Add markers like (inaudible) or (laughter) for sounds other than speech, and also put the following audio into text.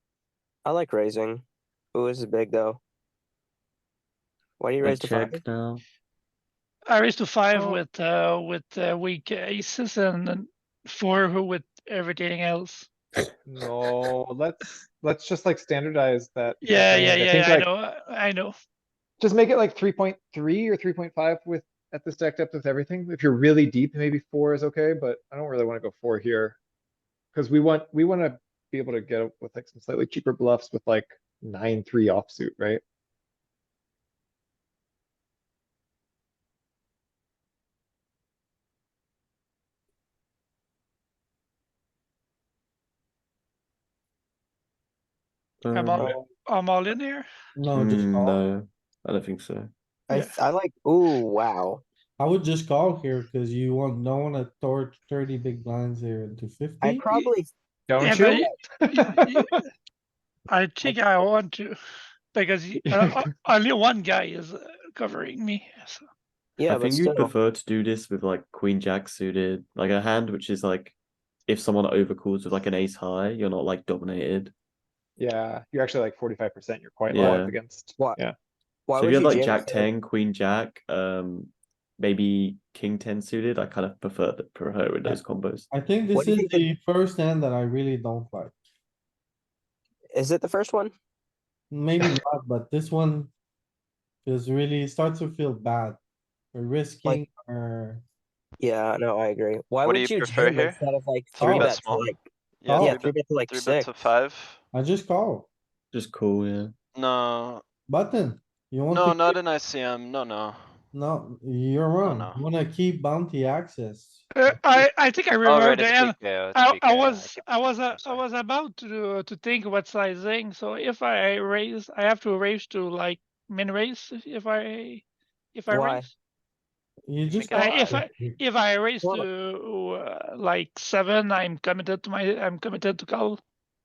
I like raising. Ooh, this is big though. Why do you I raise to five? check now. I raised to five Oh. with, uh, with uh, weak aces and then four who with everything else. No, let's, let's just like standardize that. that Yeah, range. yeah, yeah, think, I like, know, I- I know. Just make it like three point three or three point five with, at this stack depth with everything. If you're really deep, maybe four is okay, but I don't really wanna go four here. Cause we want, we wanna be able to get with like some slightly cheaper bluffs with like nine, three offsuit, right? I'm Um, all, I'm all in here. Oh, No, just hmm, call. no, I don't think so. I, Yeah. th- I like, ooh, wow. I would just call here cuz you want, don't wanna torch thirty big blinds here into I fifty. probably, Yeah, Don't but you? y- y- I think I want to, because y- uh, o- only one guy is uh, covering me. so- yeah, I but think you'd still, prefer to do this with like queen jack suited, like a hand which is like if someone overcalls with like an ace high, you're not like dominated. (laughs) Yeah, you're actually like forty-five percent, you're quite low Yeah. up against. Wha- Yeah, why so if would you you had like jam jack instead of- ten, queen jack, um, maybe king ten suited. I kind of prefer the prefer with Yeah. those combos. I think What this do you is think the first hand that I really don't like. Is it the first one? Maybe not, but this one is really starts to feel bad. We're risking our, Yeah, no, I agree. Why What do would you you prefer jam here? instead of like Three three bet bet to small? like, Yeah, Oh. yeah, three three bet, bet to like three bet six? to five. I just call. Just cool, yeah. No, Button, you want no, to, not an ICM. No, no. no, you're wrong. You no. wanna keep bounty access. Uh, I, I think I Oh, remember right, the it's end. PKO, it's I, I PKO, was, keep- I was, I'm uh, I sorry. was about to, to think what sizing, so if I raise, I have to raise to like min raise if- if I, if I Why? raise. You just. guess call. if I- If I raise Well, to uh, like seven, I'm committed to my, I'm committed to call.